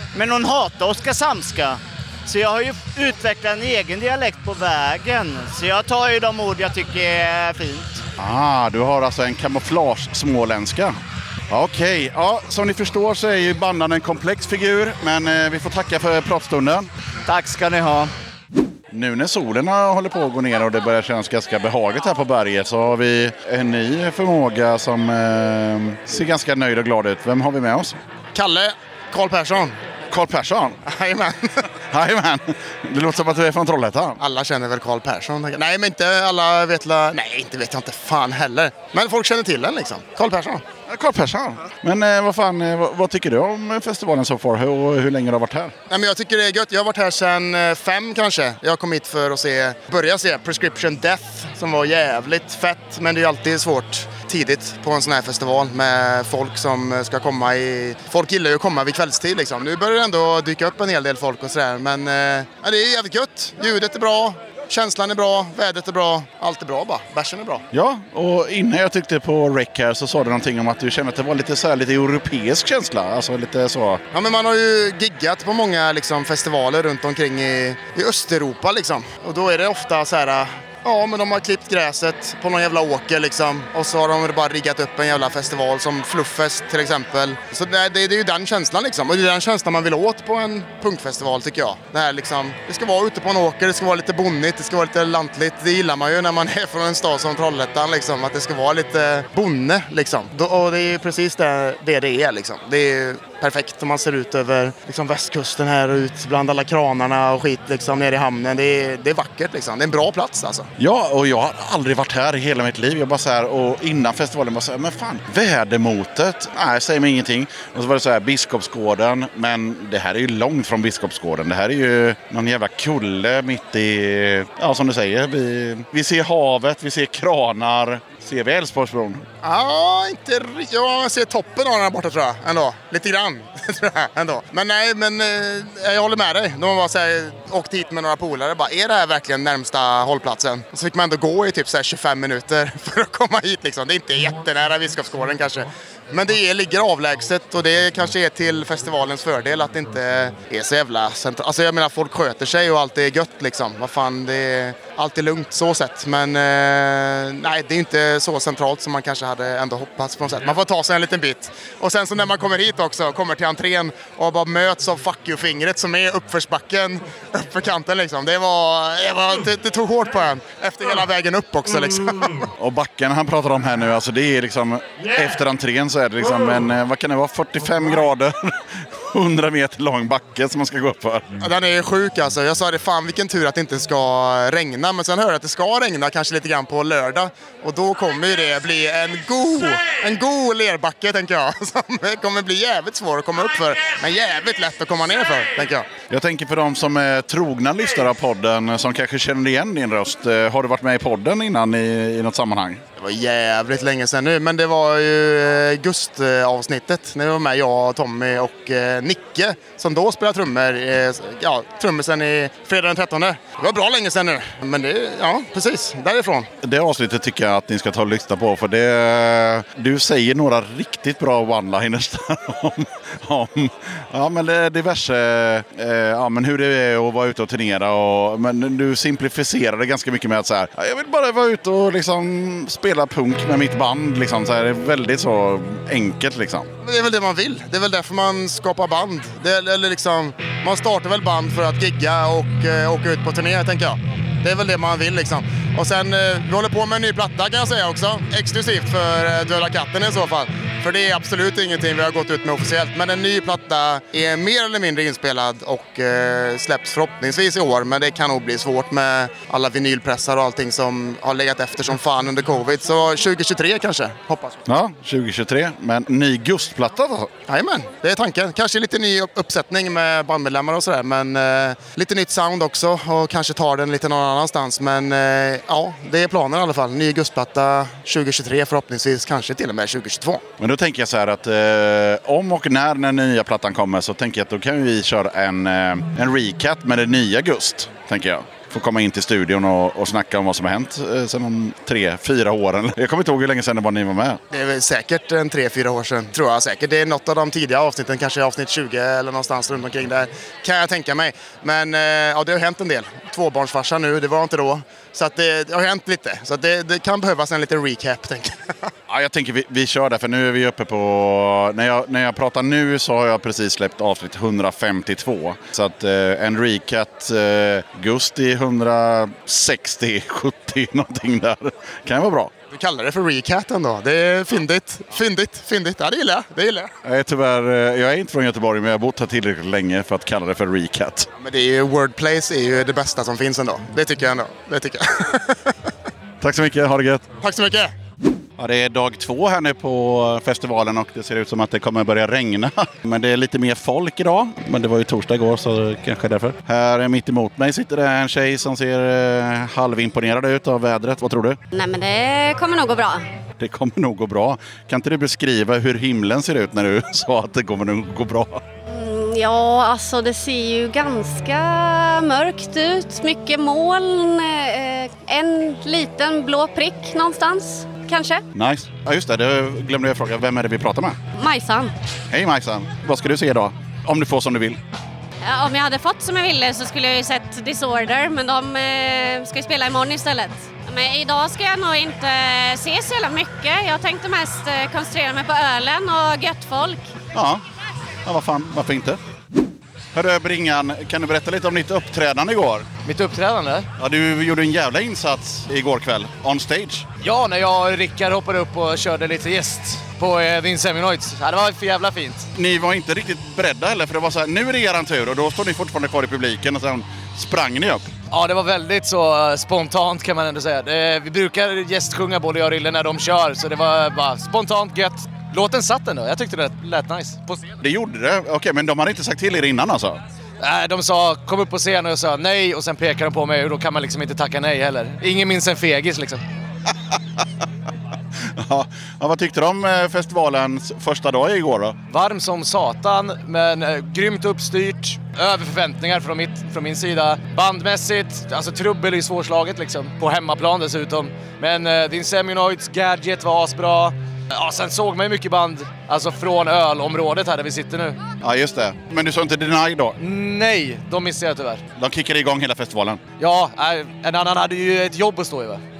Men hon hatar oskarshamnska. Så jag har ju utvecklat en egen dialekt på vägen. Så jag tar ju de ord jag tycker är fint. Ah, du har alltså en kamouflage småländska. Okej, ja, som ni förstår så är ju bandan en komplex figur, men eh, vi får tacka för pratstunden. Tack ska ni ha. Nu när solen har- håller på att gå ner och det börjar kännas ganska behagligt här på berget så har vi en ny förmåga som eh, ser ganska nöjd och glad ut. Vem har vi med oss? Kalle Karl Persson. Karl Persson? Jajamän. Jajamän. Det låter som att du är från Trollhättan. Alla känner väl Karl Persson? tänker jag. Nej, men inte alla vet la... Nej, inte vet jag inte fan heller. Men folk känner till en liksom. Karl Persson. Karl Persson? Men eh, vad fan, eh, vad, vad tycker du om eh, festivalen så far? Hur, hur länge har du varit här? Nej, men jag tycker det är gött. Jag har varit här sedan eh, fem kanske. Jag kom hit för att se, börja se Prescription Death som var jävligt fett. Men det är ju alltid svårt tidigt på en sån här festival med folk som eh, ska komma i... Folk gillar ju att komma vid kvällstid liksom. Nu börjar det ändå dyka upp en hel del folk och sådär. Men eh, ja, det är jävligt gött. Ljudet är bra. känslan är bra, vädret är bra, allt är bra bara. Bärsen är bra. Ja, och innan jag tyckte på Rec här så sa du någonting om att du kände att det var lite så här, lite europeisk känsla. Alltså lite så... Ja, men man har ju giggat på många liksom, festivaler runt omkring i, i Östeuropa. Liksom. Och då är det ofta så här, ja men de har klippt gräset på någon jävla åker liksom. Och så har de bara riggat upp en jävla festival som Flufffest till exempel. Så det, det, det är ju den känslan liksom. Och det är den känslan man vill åt på en punkfestival tycker jag. Det, här, liksom, det ska vara ute på en åker, det ska vara lite bonnigt, det ska vara lite lantligt. Det gillar man ju när man är från en stad som Trollhättan liksom. Att det ska vara lite bonne liksom. Då- Och det är ju precis det det, det är liksom. Det är ju perfekt om man ser ut över liksom, västkusten här och ut bland alla kranarna och skit liksom nere i hamnen. Det är, det är vackert liksom. Det är en bra plats alltså. Ja, och jag har aldrig varit här i hela mitt liv. Jag bara så här, och innan festivalen var så här, men fan, vädermotet? Nej, säger mig ingenting. Och så var det så här, Biskopsgården, men det här är ju långt från Biskopsgården. Det här är ju någon jävla kulle mitt i, ja som du säger, vi, vi ser havet, vi ser kranar. Ser vi Älvsborgsbron? Ja, inte ri- Jag ser toppen av den här borta tror jag ändå. Lite grann tror jag ändå. Men nej, men eh, jag håller med dig. De var så här, åkte hit med några polare bara, är det här verkligen närmsta hållplatsen? Och så fick man ändå gå i typ så här 25 minuter för att komma hit liksom. Det är inte jättenära Biskopsgården kanske. Men det är, ligger avlägset och det kanske är till festivalens fördel att det inte är så jävla centralt. Alltså jag menar folk sköter sig och allt är gött liksom. Vad fan, det är, allt är lugnt så sett. Men eh, nej, det är inte så centralt som man kanske hade ändå hoppats på något sätt. Man får ta sig en liten bit. Och sen så när man kommer hit också, kommer till entrén och bara möts av fuck you-fingret som är uppförsbacken, uppför kanten liksom. Det var, det, var, det, det tog hårt på en. Efter hela vägen upp också liksom. Och backen han pratar om här nu, alltså det är liksom efter entrén så är det liksom en, eh, vad kan det vara, 45 grader, 100 meter lång backe som man ska gå upp för. Ja, Den är ju sjuk alltså. Jag sa det, fan vilken tur att det inte ska regna. Men sen hörde jag att det ska regna kanske lite grann på lördag. Och då kommer ju det bli en god, en god lerbacke tänker jag. Som kommer bli jävligt svår att komma upp för. Men jävligt lätt att komma ner för, tänker jag. Jag tänker för de som är trogna lyssnare av podden, eh, som kanske känner igen din röst. eh, Har du varit med i podden innan i, i något sammanhang? Det var jävligt länge sedan nu, men det var ju eh, Gust-avsnittet. När vi var med jag, Tommy och eh, Nicke som då spelade trummor. eh, Ja, trummisen i Fredag den 13. Det var bra länge sedan nu. Men det, ja, precis. Därifrån. Det avsnittet tycker jag att ni ska ta och lyssna på för det, du säger några riktigt bra one-liners där om, om ja, men det, diverse, eh, ja, men hur det är att vara ute och turnera. Och, men du simplifierar det ganska mycket med att så här, "Ja, jag vill bara vara ute och liksom spela punk med mitt band. Liksom, så här, det är väldigt så enkelt liksom. Men det är väl det man vill. Det är väl därför man skapar band. Det, eller liksom, man startar väl band för att gigga och eh, åka ut på turné, tänker jag. Det är väl det man vill liksom. Och sen, eh, vi håller på med en ny platta kan jag säga också. Exklusivt för eh, Döda katten i så fall. För det är absolut ingenting vi har gått ut med officiellt. Men en ny platta är mer eller mindre inspelad och eh, släpps förhoppningsvis i år. Men det kan nog bli svårt med alla vinylpressar och allting som har legat efter som fan under covid. Så 2023 kanske, hoppas vi. Ja, 2023. Men ny Gustplatta då? Jajamän, det är tanken. Kanske lite ny upp- uppsättning med bandmedlemmar och sådär. Men eh, lite nytt sound också och kanske tar den lite någon annanstans. Men eh, ja, det är planen i alla fall. Ny Gustplatta 2023 förhoppningsvis, kanske till och med 2022. Men då tänker jag så här att eh, om och när den nya plattan kommer så tänker jag att då kan vi köra en, eh, en recap med det nya Gust. Tänker jag. Få komma in till studion och, och snacka om vad som har hänt eh, sen om tre, fyra åren. Jag kommer inte ihåg hur länge sedan det var ni var med. Det är väl säkert en tre, fyra år sedan, tror jag säkert. Det är något av de tidiga avsnitten, kanske avsnitt 20 eller någonstans runt omkring där, kan jag tänka mig. Men eh, ja, det har hänt en del. Tvåbarnsfarsa nu, det var inte då. Så att det, det har hänt lite. Så att det, det kan behövas en liten recap, tänker jag. Ja, jag tänker vi, vi kör där, för nu är vi uppe på... När jag, när jag pratar nu så har jag precis släppt avsnitt 152. Så att eh, en recat eh, Gusti 160, 70 någonting där. Kan vara bra. Du kallar det för recat ändå. Det är fyndigt. Fyndigt, fyndigt. Ja, det gillar jag. Det gillar jag. Jag är tyvärr, eh, jag är inte från Göteborg men jag har bott här tillräckligt länge för att kalla det för recat. Men det är ju, wordplays är ju det bästa som finns ändå. Det tycker jag ändå. Det tycker jag. Tack så mycket, ha det gött! Tack så mycket! Ja, det är dag två här nu på festivalen och det ser ut som att det kommer börja regna. Men det är lite mer folk idag. Men det var ju torsdag igår så kanske därför. Här mitt emot mig sitter det en tjej som ser eh, halvimponerad ut av vädret. Vad tror du? Nej men det kommer nog gå bra. Det kommer nog gå bra. Kan inte du beskriva hur himlen ser ut när du sa att det kommer nog gå bra? Mm, Ja, alltså det ser ju ganska mörkt ut. Mycket moln, eh, en liten blå prick någonstans, kanske. Nice. Ja, just det. Det glömde jag fråga. Vem är det vi pratar med? Majsan. Hej Majsan! Vad ska du se idag? Om du får som du vill. Ja, Om jag hade fått som jag ville så skulle jag ju sett Disorder, men de eh, ska ju spela imorgon istället. Men idag ska jag nog inte se så jävla mycket. Jag tänkte mest eh, koncentrera mig på ölen och gött folk. Ja, ja vad fan, varför inte? Hörru Bringan, kan du berätta lite om ditt uppträdande igår? Mitt uppträdande? Ja, du gjorde en jävla insats igår kväll, on stage. Ja, när jag och Rickard hoppade upp och körde lite gäst på eh, din Seminoids. Ja, det var för jävla fint. Ni var inte riktigt beredda heller, för det var så här, nu är det eran tur och då står ni fortfarande kvar i publiken och sen sprang ni upp. Ja, det var väldigt så eh, spontant kan man ändå säga. Det, vi brukar gästsjunga både jag och Rille när de kör, så det var bara spontant gött. Låten satt ändå. Jag tyckte det lät nice. På scen. Det gjorde det? Okej, men de hade inte sagt till er innan alltså? Nej, de sa kom upp på scen och jag sa nej och sen pekade de på mig och då kan man liksom inte tacka nej heller. Ingen minns en fegis liksom. Ja, ja, vad tyckte du om eh, festivalens första dag igår då? Varm som satan, men eh, grymt uppstyrt. Över förväntningar från, mitt, från min sida. Bandmässigt, alltså trubbel är ju svårslaget liksom. På hemmaplan dessutom. Men eh, din Seminoids Gadget var asbra. Ja, sen såg man ju mycket band, alltså från ölområdet här där vi sitter nu. Ja, just det. Men du sa inte Deny då? Nej, de missade jag tyvärr. De kickade igång hela festivalen? Ja, eh, en annan hade ju ett jobb att stå i va?